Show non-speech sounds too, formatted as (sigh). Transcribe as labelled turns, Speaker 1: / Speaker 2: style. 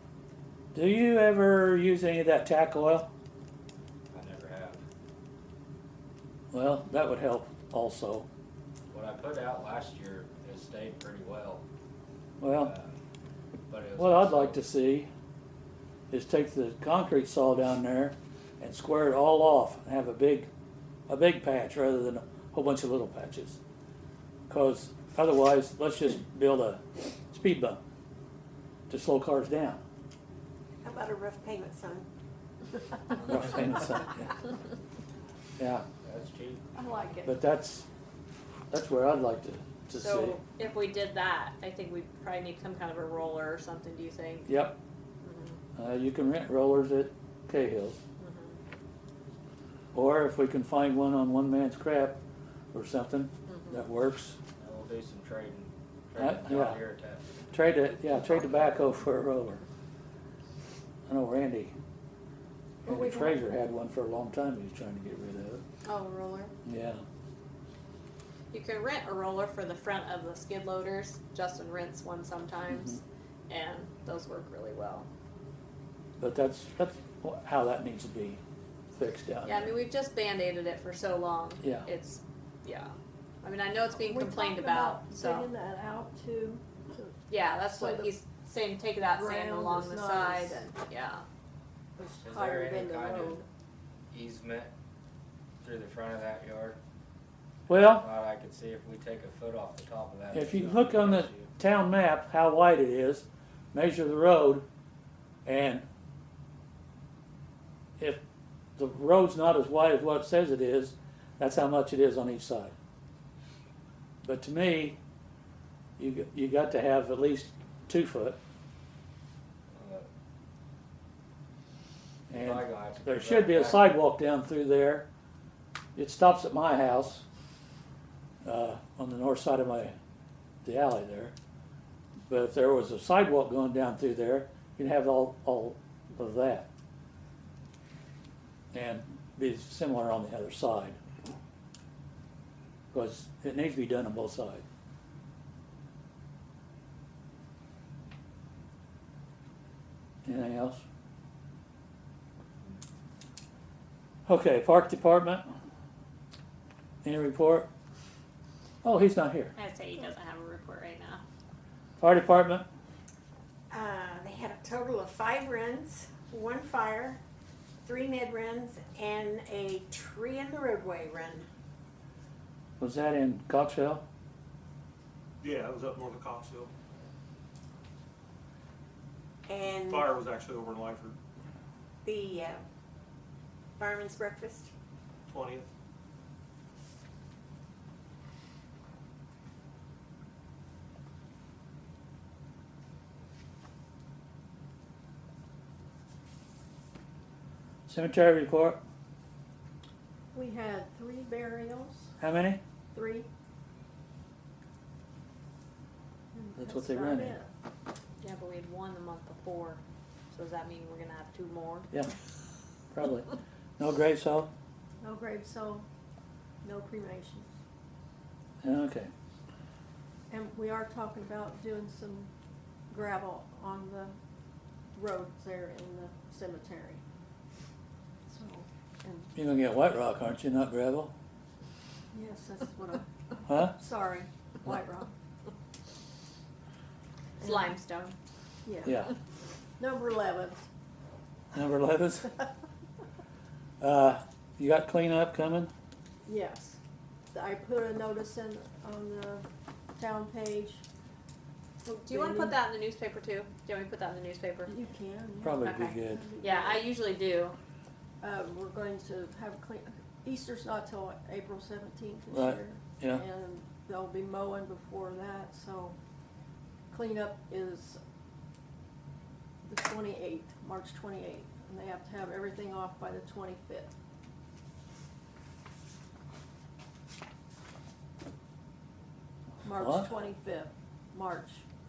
Speaker 1: Do you ever use any of that tack oil?
Speaker 2: I never have.
Speaker 1: Well, that would help also.
Speaker 2: What I put out last year, it stayed pretty well.
Speaker 1: Well,
Speaker 2: uh, But it was.
Speaker 1: what I'd
Speaker 2: also-
Speaker 1: like
Speaker 2: (laughs)
Speaker 1: to see is take the concrete saw down there and square it all off and have a big, a big patch rather than a whole bunch of little patches. Cause otherwise, let's just build a speed bump to slow cars down.
Speaker 3: How about a rough payment sign?
Speaker 1: Rough payment sign, yeah. Yeah,
Speaker 2: That's cheap.
Speaker 4: I like it.
Speaker 1: but that's, that's where I'd like to, to see.
Speaker 5: So if we did that, I think we probably need some kind of a roller or something, do you think?
Speaker 1: Yep. Uh, you can rent rollers at Cahill's. Or if we can find one on one man's crap or something, that works.
Speaker 2: And we'll do some trading,
Speaker 1: Uh,
Speaker 2: trading John
Speaker 1: yeah.
Speaker 2: Deere attachments.
Speaker 1: Trade it, yeah, trade tobacco for a roller. I know Randy,
Speaker 4: Well,
Speaker 1: Randy
Speaker 4: we've had-
Speaker 1: Fraser had one for a long time, he was trying to get rid of it,
Speaker 3: Oh, roller.
Speaker 1: yeah.
Speaker 5: You could rent a roller for the front of the skid loaders. Justin rents one sometimes,
Speaker 1: Mm-hmm.
Speaker 5: and those work really well.
Speaker 1: But that's, that's wh- how that needs to be fixed down
Speaker 5: Yeah, I mean,
Speaker 1: there.
Speaker 5: we've just band-aided it for so long.
Speaker 1: Yeah.
Speaker 5: It's, yeah. I mean, I know it's being
Speaker 4: We
Speaker 5: complained
Speaker 4: talked
Speaker 5: about,
Speaker 4: Taking
Speaker 5: so,
Speaker 4: that out too.
Speaker 5: yeah, that's
Speaker 4: so
Speaker 5: what
Speaker 4: the
Speaker 5: he's saying, take that sand
Speaker 4: ground
Speaker 5: along
Speaker 4: is
Speaker 5: the
Speaker 4: not
Speaker 5: side
Speaker 4: as-
Speaker 5: and, yeah.
Speaker 4: was
Speaker 2: there
Speaker 4: higher
Speaker 2: any
Speaker 4: than the
Speaker 2: kind of-
Speaker 4: road.
Speaker 2: Easement through the front of that yard.
Speaker 1: Well,
Speaker 2: Thought I could see if we take a foot off the top of that.
Speaker 1: If you
Speaker 2: it's not
Speaker 1: look on
Speaker 2: an
Speaker 1: the
Speaker 2: issue.
Speaker 1: town map, how wide it is, measure the road, and if the road's not as wide as what it says it is, that's how much it is on each side. But to me, you, g- you got to have at least two foot,
Speaker 2: Uh,
Speaker 1: and
Speaker 2: probably gonna have to
Speaker 1: there
Speaker 2: put
Speaker 1: should
Speaker 2: that
Speaker 1: be a
Speaker 2: back.
Speaker 1: sidewalk down through there. It stops at my house, uh, on the north side of my, the alley there. But if there was a sidewalk going down through there, you'd have all, all of that. And be similar on the other side. Cause it needs to be done on both sides. Anything else? Okay, park department. Any report? Oh, he's not here.
Speaker 5: I'd say he doesn't have a report right now.
Speaker 1: Fire department,
Speaker 3: Uh, they had a total of five runs, one fire, three mid runs, and a tree in the roadway run.
Speaker 1: was that in Coxville?
Speaker 6: Yeah, it was up north of Coxville.
Speaker 3: And
Speaker 6: Fire was actually over in Lyford,
Speaker 3: the uh, fireman's breakfast.
Speaker 6: twentieth.
Speaker 1: Cemetery report,
Speaker 4: We had three burials,
Speaker 1: how many?
Speaker 4: three.
Speaker 1: That's what they run in.
Speaker 5: Yeah, but we had one the month before, so does that mean we're gonna have two more?
Speaker 1: Yeah, probably. No grave salt?
Speaker 4: No grave soul, no cremation.
Speaker 1: Okay.
Speaker 4: And we are talking about doing some gravel on the roads there in the cemetery. So, and
Speaker 1: You're gonna get white rock, aren't you, not gravel?
Speaker 4: yes, that's what I'm,
Speaker 1: (laughs) Huh?
Speaker 4: sorry, White Rock,
Speaker 5: It's limestone.
Speaker 4: yeah.
Speaker 1: Yeah,
Speaker 4: Number eleven.
Speaker 1: number eleven. Uh, you got cleanup coming?
Speaker 4: (laughs) Yes. I put a notice in on the town page.
Speaker 5: Do you wanna put that in the newspaper too? Do you want me to put that in the newspaper?
Speaker 4: You can. Oh, yeah.
Speaker 1: Probably be
Speaker 5: Okay.
Speaker 1: good.
Speaker 5: Yeah, I usually do.
Speaker 4: Uh, we're going to have clean, Easter's not till April seventeenth this
Speaker 1: Right,
Speaker 4: year.
Speaker 1: yeah.
Speaker 4: And they'll be mowing before that, so cleanup is the twenty-eighth, March twenty-eighth, and they have to have everything off by the twenty-fifth.
Speaker 1: What?
Speaker 4: March twenty-fifth, March,